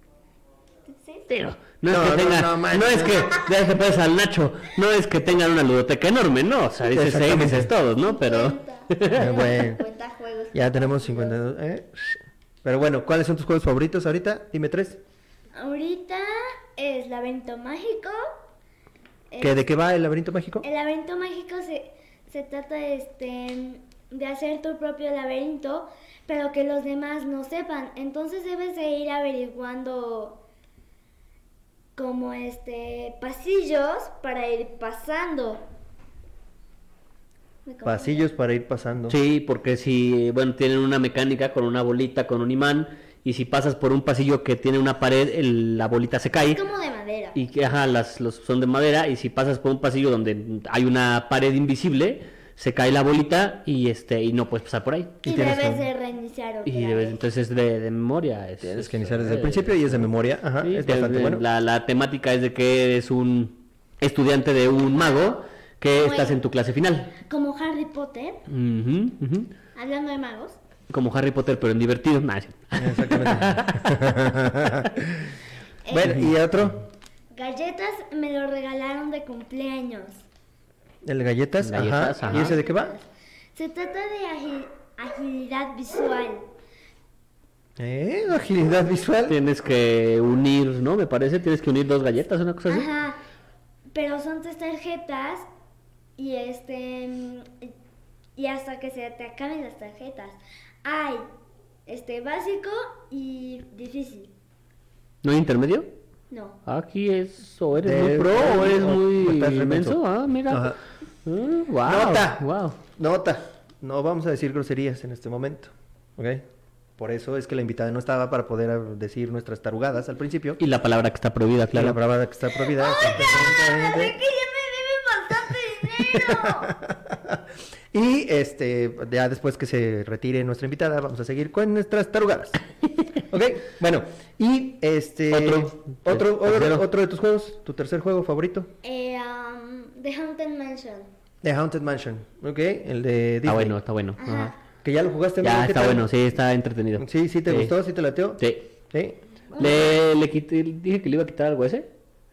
¿Seis? Pero No, no, no, es que tenga, no, no, manches. es que, ya se pasa al Nacho, no es que tengan una ludoteca enorme, no, o sea, dices seis, Exactamente. dices todos, ¿no? Pero 50. Ah, bueno. 50 juegos. Ya tenemos 52. ¿eh? Pero bueno, ¿cuáles son tus juegos favoritos ahorita? Dime tres. Ahorita es laberinto mágico. ¿Qué, ¿De qué va el laberinto mágico? El laberinto mágico se, se trata este, de hacer tu propio laberinto, pero que los demás no sepan. Entonces debes de ir averiguando como este pasillos para ir pasando. Me confundí. Pasillos para ir pasando. sí, porque si, bueno, tienen una mecánica con una bolita, con un imán, y si pasas por un pasillo que tiene una pared, el- la bolita se cae. Es como de madera. y que ajá, las los son de madera y si pasas por un pasillo donde hay una pared invisible se cae la bolita y este y no puedes pasar por ahí Y, y tienes debes que- de reiniciar otra y debes- vez. entonces es de, de memoria es, Tienes es- que iniciar desde el eh, principio y es de memoria. Ajá, sí, Ah, es de- bastante de- bueno. la, la temática es de que eres un estudiante de un mago que Bueno. estás en tu clase final Como Harry Potter, Ujú, ujú. hablando de magos. como Harry Potter pero en divertido Nah, sí. Exactamente. Eh, bueno, ¿y otro? Galletas me lo regalaron de cumpleaños. El galletas. Galletas, ajá. ajá. ¿Y ese de qué va? Se trata de agi- agilidad visual. ¿Eh? Agilidad visual. tienes que unir no me parece tienes que unir dos galletas una cosa así Ajá. Pero son tres tarjetas y este mm, y hasta que se te acaben las tarjetas. Hay este básico y difícil. ¿No hay intermedio? No. Aquí es, o eres De- muy pro o eres o- o muy estás remenso. inmenso. Ah, mira. Ajá. Mm, wow, Nota. wow. Nota, no vamos a decir groserías en este momento, ¿ok? Por eso es que la invitada no estaba para poder decir nuestras tarugadas al principio. Y la palabra que está prohibida, Claro, la claro. bravada que está prohibida. ¡Oigan! Es exactamente. que ya me deben bastante dinero. Y este, ya después que se retire nuestra invitada, vamos a seguir con nuestras tarugadas. ok, bueno, y este. Otro. Otro, Eh, Tercero. otro, otro de tus juegos, tu tercer juego favorito. eh, um, The Haunted Mansion. The Haunted Mansion, ok, el de Disney. Está bueno, está bueno. Ajá. Ajá. Que ya lo jugaste Ya amigo, ¿qué está tal? bueno, sí, está entretenido. Sí, sí, te gustó, sí te lateó. Sí. Sí. Le, le quité- dije que le iba a quitar algo a ese.